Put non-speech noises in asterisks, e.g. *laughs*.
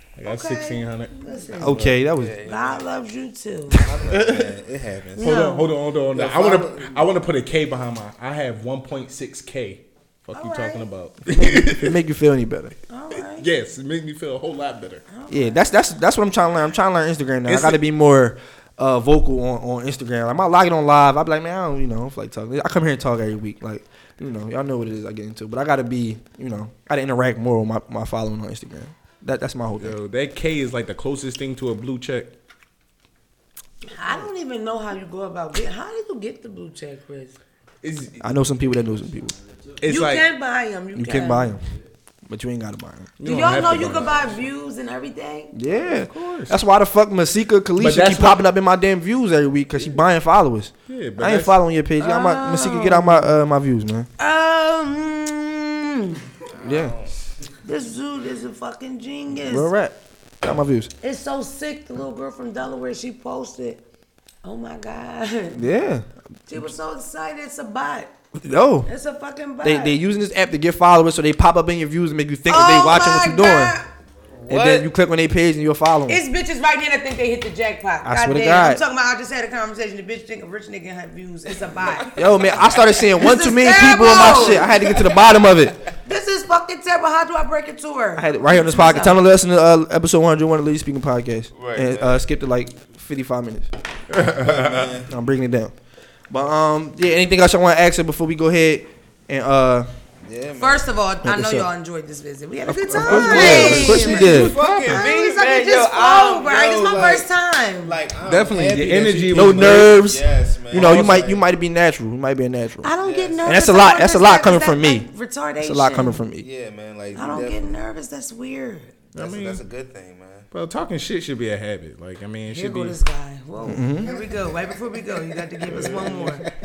I got 1600. Listen. Okay, that was- God loves you too. it happens. Hold No. on, hold on, hold on. hold on. Yeah, I want follow- to, I want to put a K behind mine. I have 1.6 K. Fuck you talking *laughs* about? If it make you feel any better. yes, it made me feel a whole lot better. Yeah, that's that's that's what I'm trying to learn. I'm trying to learn Instagram now. I Insta- got to be more uh, vocal on, on Instagram. Like my logging on live, I be like, man, I don't, you know, like talking. I come here and talk every week. Like, you know, y'all know what it is I get into. But I got to be, you know, I got to interact more with my, my following on Instagram. That that's my whole thing. Yo, that K is like the closest thing to a blue check. I don't even know how you go about get. How did you get the blue check, Chris? I know some people that know some people. you can buy them. You, You can buy them, but you ain't gotta buy them. Do y'all know you can buy views and everything? Yeah, Of course. That's why the fuck Masika But Kalisha that's keep popping up in my damn views every week because she buying followers. Yeah, but I ain't that's- following your page. Get out Oh. my, Masika, get out my uh, my views, man. Um, Yeah, this dude is a fucking genius. real rap. Got my views. It's so sick. The little girl from Delaware, she posted. Oh my god. *laughs* Yeah. She was so excited. It's a bot. No. It's a fucking bot. They they using this app to get followers, so they pop up in your views and make you think that Oh they watching my what you're doing. And then you click on their page and you're following. It's bitches right there that think they hit the jackpot. I swear to damn. God. I'm talking about. I just had a conversation. The bitch think a rich nigga had views. It's a *laughs* bot. Yo, man, I started seeing one This too is many people on my terrible. shit. I had to get to the bottom of it. This is fucking terrible. How do I break it to her? I had it right here on this podcast. Time to listen to uh, episode 101 of the Lead Speaking Podcast. Right, and uh, skip to like *laughs* 55 minutes. I'm bringing it down. But um, yeah, anything else I want to ask her before we go ahead and uh, First of all, I Wrap know this up. y'all enjoyed this visit. We had a good of time. course we did. Of course we did. Fucking me, like man. it just Yo, I'm- flowed, right? It's yo, my like- first time. Like Definitely, happy your that energy she- was no great. nerves. Yes, man. You know, you Awesome. might you might be natural. You might be a natural. I don't get nervous. And that's a I lot. don't That's a lot coming understand. from me. Is that, like, That's a lot retardation? coming from me. Yeah, man. Like, I don't def- get nervous. That's weird. that's, I mean- that's a good thing, man. Bro, talking shit should be a habit. Like I mean, it Here should go be. this guy. Whoa. Mhm. Here we go. Right before we go, you got to give us one more.